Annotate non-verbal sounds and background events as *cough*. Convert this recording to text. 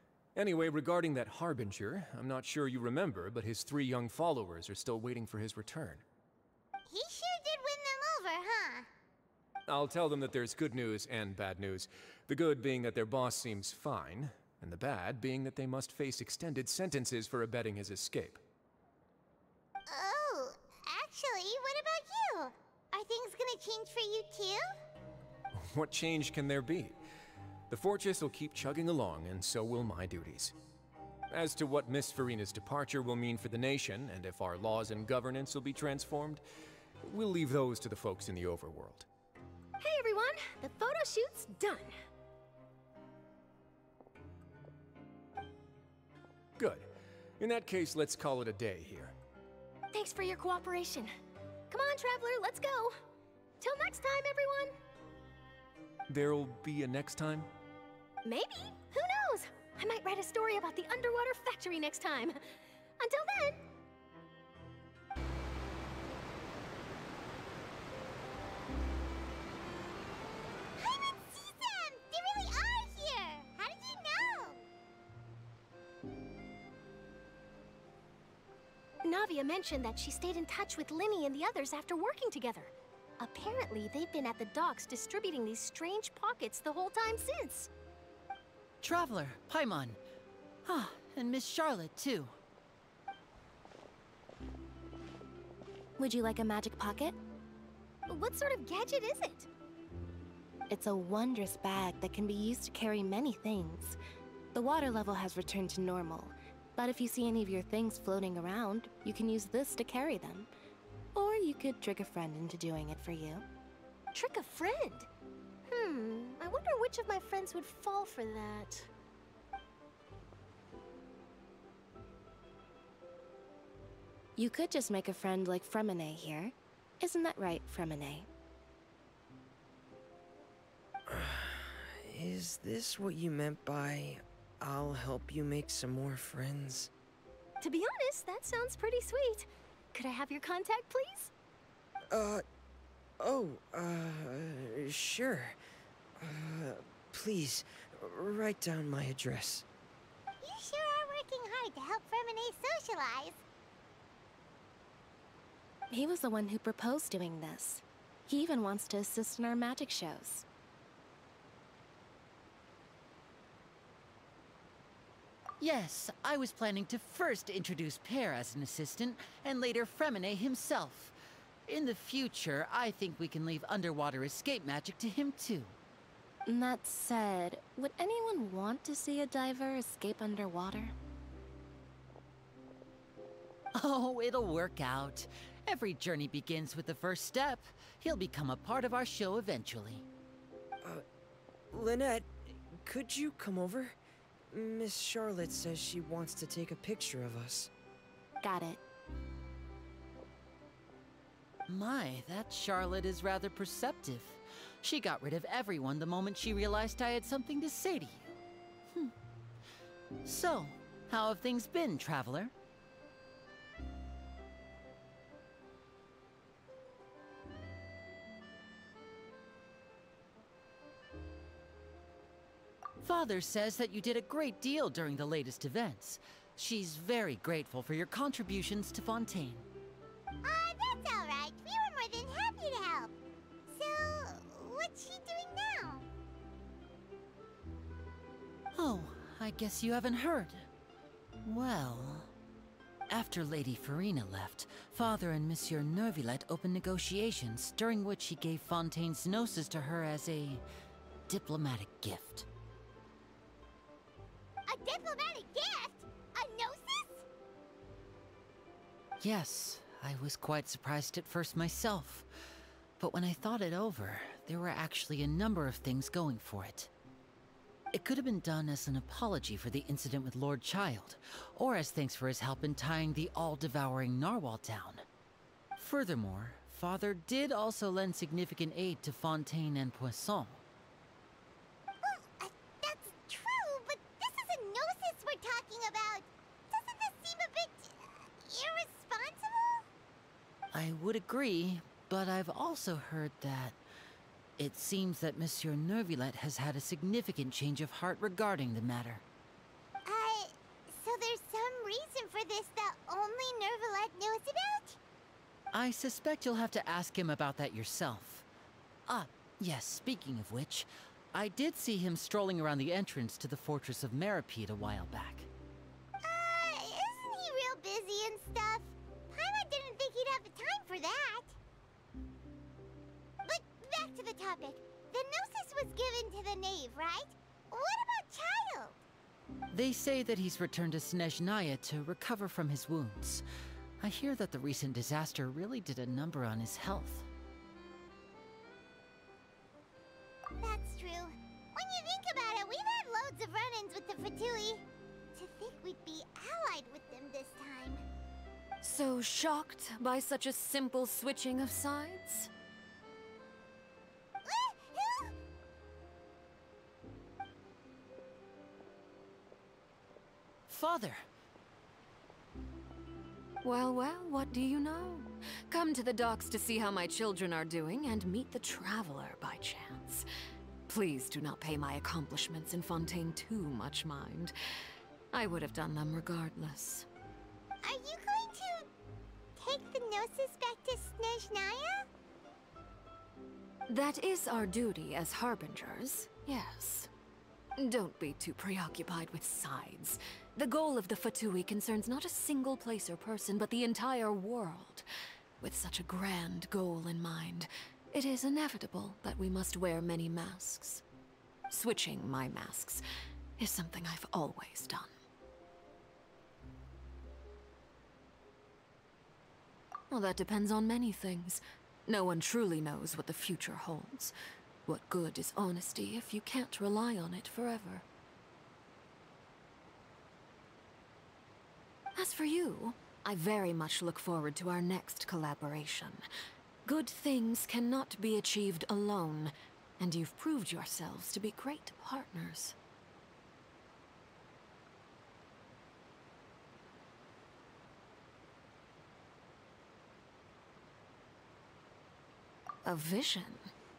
Anyway, regarding that Harbinger, I'm not sure you remember, but his three young followers are still waiting for his return. He sure did win them over, huh? I'll tell them that there's good news and bad news. The good being that their boss seems fine, and the bad being that they must face extended sentences for abetting his escape. Oh, actually, what about you? Are things gonna change for you too? *laughs* What change can there be? The fortress will keep chugging along, and so will my duties. As to what Miss Furina's departure will mean for the nation, and if our laws and governance will be transformed, we'll leave those to the folks in the overworld. Hey everyone, the photo shoot's done. Good. In that case, let's call it a day here. Thanks for your cooperation. Come on, Traveler, let's go. Till next time, everyone. There'll be a next time? Maybe. Who knows? I might write a story about the underwater factory next time. Until then. Navia mentioned that she stayed in touch with Lyney and the others after working together. Apparently, they've been at the docks distributing these strange pockets the whole time since. Traveler, Paimon. Ah, and Miss Charlotte, too. Would you like a magic pocket? What sort of gadget is it? It's a wondrous bag that can be used to carry many things. The water level has returned to normal, but if you see any of your things floating around, you can use this to carry them. Or you could trick a friend into doing it for you. Trick a friend? Hmm, I wonder which of my friends would fall for that. You could just make a friend like Freminet here. Isn't that right, Freminet? *sighs* Is this what you meant by I'll help you make some more friends? To be honest, that sounds pretty sweet. Could I have your contact, please? Uh, oh, uh, sure. Uh, please, write down my address. You sure are working hard to help Freminet socialize. He was the one who proposed doing this. He even wants to assist in our magic shows. Yes, I was planning to first introduce Pear as an assistant, and later Freminet himself. In the future, I think we can leave underwater escape magic to him too. That said, would anyone want to see a diver escape underwater? Oh, it'll work out. Every journey begins with the first step. He'll become a part of our show eventually. Uh, Lynette, could you come over? Miss Charlotte says she wants to take a picture of us. Got it. My, that Charlotte is rather perceptive. She got rid of everyone the moment she realized I had something to say to you. Hmm. So, how have things been, Traveler? Father says that you did a great deal during the latest events. She's very grateful for your contributions to Fontaine. Ah, uh, that's all right. We were more than happy to help. So, what's she doing now? Oh, I guess you haven't heard. Well... After Lady Furina left, Father and Monsieur Neuvillette opened negotiations, during which he gave Fontaine's Gnosis to her as a... diplomatic gift. A diplomatic gift? A gnosis? Yes, I was quite surprised at first myself. But when I thought it over, there were actually a number of things going for it. It could have been done as an apology for the incident with Lord Childe, or as thanks for his help in tying the all-devouring Narwhal down. Furthermore, Father did also lend significant aid to Fontaine and Poisson, talking about? Doesn't this seem a bit uh, irresponsible? I would agree, but I've also heard that it seems that Monsieur Neuvillette has had a significant change of heart regarding the matter. Uh, so there's some reason for this that only Neuvillette knows about? I suspect you'll have to ask him about that yourself. Ah, yes, speaking of which, I did see him strolling around the entrance to the Fortress of Meropide a while back. For that. But back to the topic. The Gnosis was given to the Knave, right? What about Childe? They say that he's returned to Snezhnaya to recover from his wounds. I hear that the recent disaster really did a number on his health. That's true. When you So shocked by such a simple switching of sides? Father! Well, well, what do you know? Come to the docks to see how my children are doing and meet the Traveler by chance. Please do not pay my accomplishments in Fontaine too much mind. I would have done them regardless. Are you going to take the Gnosis back to Snezhnaya? That is our duty as Harbingers, yes. Don't be too preoccupied with sides. The goal of the Fatui concerns not a single place or person, but the entire world. With such a grand goal in mind, it is inevitable that we must wear many masks. Switching my masks is something I've always done. Well, that depends on many things. No one truly knows what the future holds. What good is honesty if you can't rely on it forever? As for you, I very much look forward to our next collaboration. Good things cannot be achieved alone, and you've proved yourselves to be great partners. A vision?